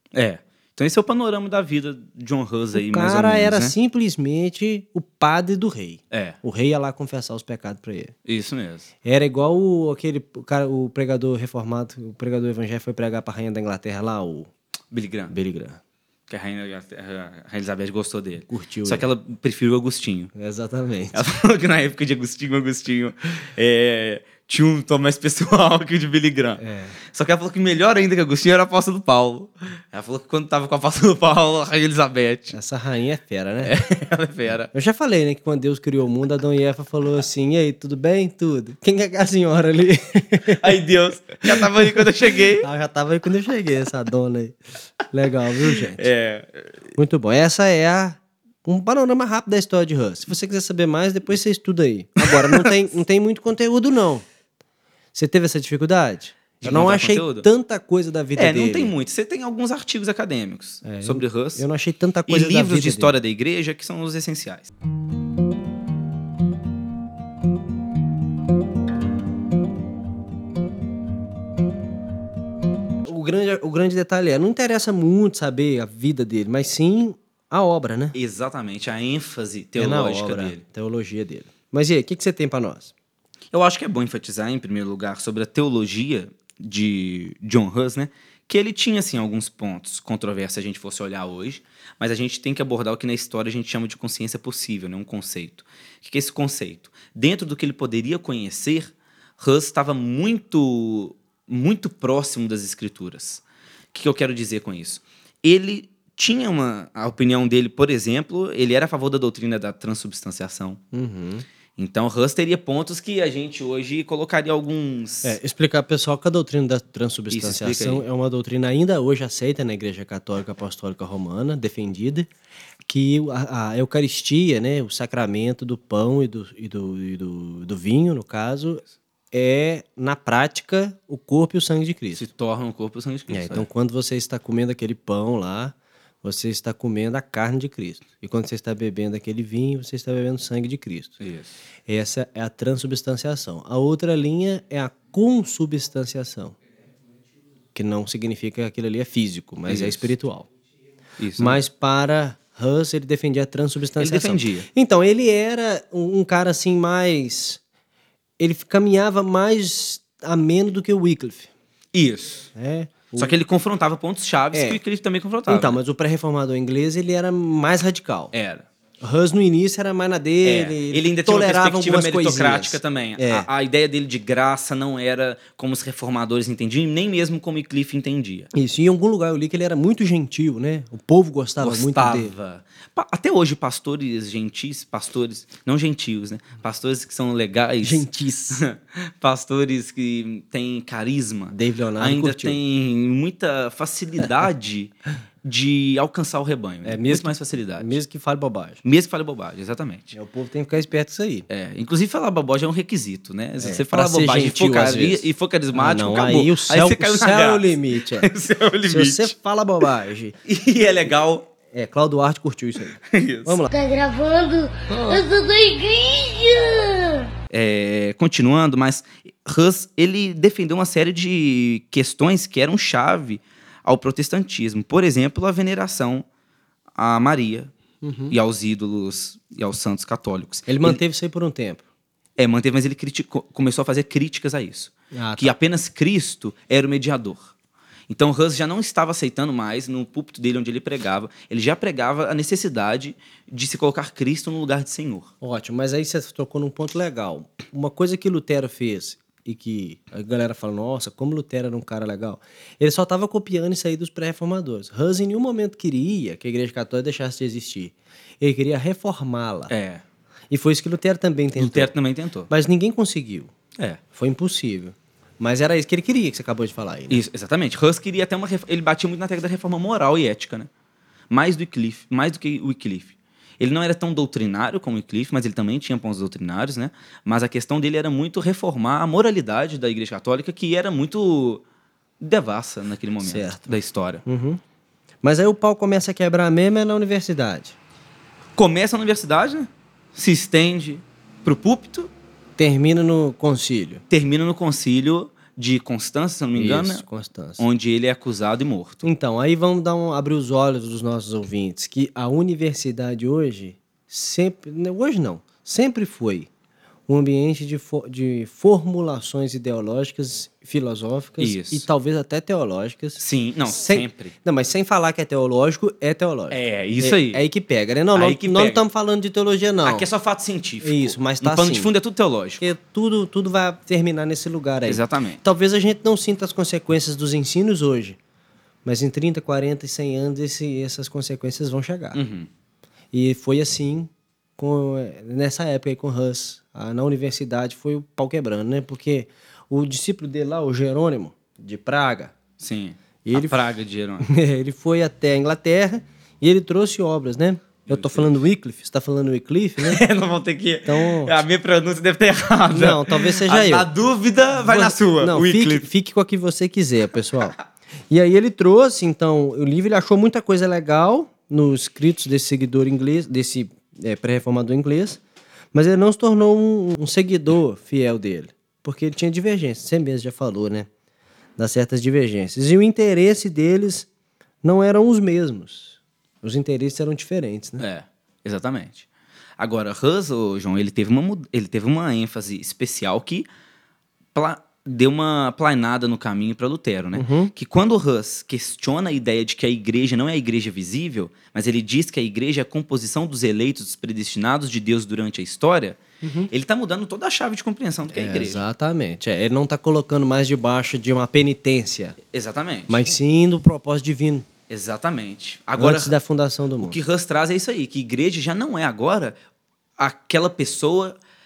é. Então esse é o panorama da vida de John Hus aí, o mais ou cara menos, era assim. né? simplesmente o padre do rei. É, O rei ia lá confessar os pecados para ele. isso mesmo. Era igual o, aquele o cara, o pregador reformado, o pregador evangélico foi pregar pra rainha da Inglaterra lá, o Billy Graham. Billy Graham. que a rainha, a rainha Elizabeth gostou dele. Curtiu Só ele. que ela preferiu o Agostinho. Exatamente. Ela falou que na época de Agostinho, Agostinho é, tinha um tom mais pessoal que o de Billy Graham. É. Só que ela falou que melhor ainda que Agostinho era a apóstolo Paulo. Ela falou que quando tava com a apóstolo Paulo, a Rainha Elizabeth. Essa rainha é fera, né? ela é fera. Eu já falei, né, que quando Deus criou o mundo, Adão e Eva falou assim, e aí, tudo bem? Tudo. Quem é a senhora ali? Aí Deus, já tava aí quando eu cheguei. ah, eu já tava aí quando eu cheguei, essa dona aí. Legal, viu, gente? É, Muito bom. Essa é a- um panorama rápido da história de Hans. Se você quiser saber mais, depois você estuda aí. Agora, não tem, não tem muito conteúdo, não. Você teve essa dificuldade? De eu não encontrar achei conteúdo? tanta coisa da vida é dele. não tem muito. Você tem alguns artigos acadêmicos É, sobre Hus. Eu não achei tanta E coisa da vida livros de dele. história da igreja que são os essenciais. O grande, o grande detalhe é, não interessa muito saber a vida dele, mas sim a obra, né? Exatamente, a ênfase É na teológica obra, dele. Teologia dele. Mas e aí, o que, que você tem pra nós? Eu acho que é bom enfatizar, em primeiro lugar, sobre a teologia de John Hus, né? Que ele tinha, assim, alguns pontos controversos se a gente fosse olhar hoje, mas a gente tem que abordar o que na história a gente chama de consciência possível, né? Um conceito. O que que é esse conceito? Dentro do que ele poderia conhecer, Hus estava muito, muito próximo das escrituras. O que que eu quero dizer com isso? Ele tinha uma... A opinião dele, por exemplo, ele era a favor da doutrina da transubstanciação. Então, Hus teria pontos que a gente hoje colocaria alguns. É, explicar pro pessoal que a doutrina da Isso, explica transubstanciação aí. é uma doutrina ainda hoje aceita na Igreja Católica Apostólica Romana, defendida, que a, a Eucaristia, né, o sacramento do pão e do, e do, e do, do vinho, no caso, é, na prática, o corpo e o sangue de Cristo. se tornam o corpo do sangue de É, Cristo. então, quando você está comendo aquele pão lá, você está comendo a carne de Cristo. E quando você está bebendo aquele vinho, você está bebendo o sangue de Cristo. é. Isso. Essa é a transubstanciação. A outra linha é a consubstanciação, que não significa que aquilo ali é físico, mas é Isso. espiritual. Isso. Mas para Hus, ele defendia a transubstanciação. Ele defendia. Então, ele era um um cara assim mais... Ele caminhava mais ameno do que o Wycliffe, Isso. né? Só que ele confrontava pontos chaves É. que o Cristo também confrontava. Então, né? mas o pré-reformador inglês, ele era mais radical. Era. Hus, no início, era mais na dele. É. Ele ainda tinha uma tolerava perspectiva algumas coisinhas. meritocrática também. É. A, a ideia dele de graça não era como os reformadores entendiam, e nem mesmo como o Cliff entendia. Isso, em algum lugar eu li que ele era muito gentil, né? O povo gostava, muito dele. Pa- Até hoje, pastores gentis, pastores, não gentios, né? Pastores que são legais. Gentis. pastores que têm carisma. David Leonardo ainda curtiu. tem muita facilidade de alcançar o rebanho. É, É mesmo mesmo que- mais facilidade. Mesmo, Mesmo que fale bobagem. que fale bobagem, exatamente. É, o povo tem que ficar esperto com isso aí. É, inclusive falar bobagem é um requisito, né? Se É, você falar pra ser bobagem e gentil, for às cari- vezes. e for carismático, Ah, não, acabou. Aí o céu, você caiu o na céu é o graça. limite. é. Esse é o limite. Se você fala bobagem. E é legal. É, Cláudio Duarte curtiu isso aí. Isso. Vamos lá. Tá gravando? Eu sou da igreja! É, continuando, mas Hus, ele defendeu uma série de questões que eram chave ao protestantismo. Por exemplo, a veneração a Maria e aos ídolos e aos santos católicos. Uhum. Ele manteve isso aí por um tempo. É, manteve, mas ele criticou- começou a fazer críticas a isso. Ah, Que apenas Cristo era o mediador. Então Hus já não estava aceitando mais, no púlpito dele onde ele pregava, ele já pregava a necessidade de se colocar Cristo no lugar de Senhor. Ótimo, mas aí você tocou num ponto legal. Uma coisa que Lutero fez e que a galera fala, nossa, como Lutero era um cara legal. Ele só estava copiando isso aí dos pré-reformadores. Hus em nenhum momento queria que a Igreja Católica deixasse de existir. Ele queria reformá-la. É. E foi isso que Lutero também tentou. Lutero também tentou. Ah. Mas ninguém conseguiu. É. Foi impossível. Mas era isso que ele queria, que você acabou de falar aí. né? Isso, exatamente. Hus queria até uma. ref- Ele batia muito na tecla da reforma moral e ética, né? Mais do, Wycliffe, mais do que o Wycliffe. Ele não era tão doutrinário como o Wycliffe, mas ele também tinha pontos doutrinários, né? Mas a questão dele era muito reformar a moralidade da Igreja Católica, que era muito devassa naquele momento Certo. da história. Mas aí o pau começa a quebrar mesmo é na universidade. Começa na universidade, né? se estende pro púlpito, Termina no concílio. termina no concílio de Constança, se eu não me engano, Isso, né? Constância. onde ele é acusado e morto. Então, aí vamos dar um, abrir os olhos dos nossos ouvintes que a universidade hoje sempre, né, hoje não, sempre foi um ambiente de, fo- de formulações ideológicas, filosóficas Isso. e talvez até teológicas. Sim, não, Sem- sempre. Não, mas sem falar que é teológico, é teológico. É, isso É- aí. É aí que pega, né? Não, Aí nós, que nós não pega. estamos falando de teologia, não. Aqui é só fato científico. Isso, mas tá No pano assim. de fundo é tudo teológico. Porque tudo, tudo vai terminar nesse lugar aí. Exatamente. Talvez a gente não sinta as consequências dos ensinos hoje, mas em 30, 40 e 100 anos esse- essas consequências vão chegar. Uhum. E foi assim com, nessa época aí com Hus. Ah, na universidade foi o pau quebrando, né? Porque o discípulo dele lá, o Jerônimo, de Praga, Sim. E ele- A praga de Jerônimo. ele foi até a Inglaterra e ele trouxe obras, né? Eu tô falando Wycliffe, você tá falando Wycliffe, né? É, não vão ter que. Então- A minha pronúncia deve estar errada. Não, talvez seja a, eu. A dúvida vai Vo- na sua. Não, fique, Wycliffe. fique com a que você quiser, pessoal. e aí ele trouxe, então, o livro, ele achou muita coisa legal nos escritos desse seguidor inglês, desse é, pré-reformador inglês, mas ele não se tornou um, um seguidor fiel dele, porque ele tinha divergências, você mesmo já falou, né? Das certas divergências. E o interesse deles não eram os mesmos. Os interesses eram diferentes, né? É, exatamente. Agora, Hus, ô, João, ele teve, uma, mud- ele teve uma ênfase especial que pla- deu uma planada no caminho para Lutero, né? Uhum. Que quando Hus questiona a ideia de que a igreja não é a igreja visível, mas ele diz que a igreja é a composição dos eleitos, dos predestinados de Deus durante a história, ele tá mudando toda a chave de compreensão do que é, a Uhum. É, igreja. exatamente. É, ele não está colocando mais debaixo de uma penitência, Exatamente. mas sim do propósito divino. Exatamente. Agora, antes da fundação do O mundo. que Hus traz é isso aí, que igreja já não é agora aquela pessoa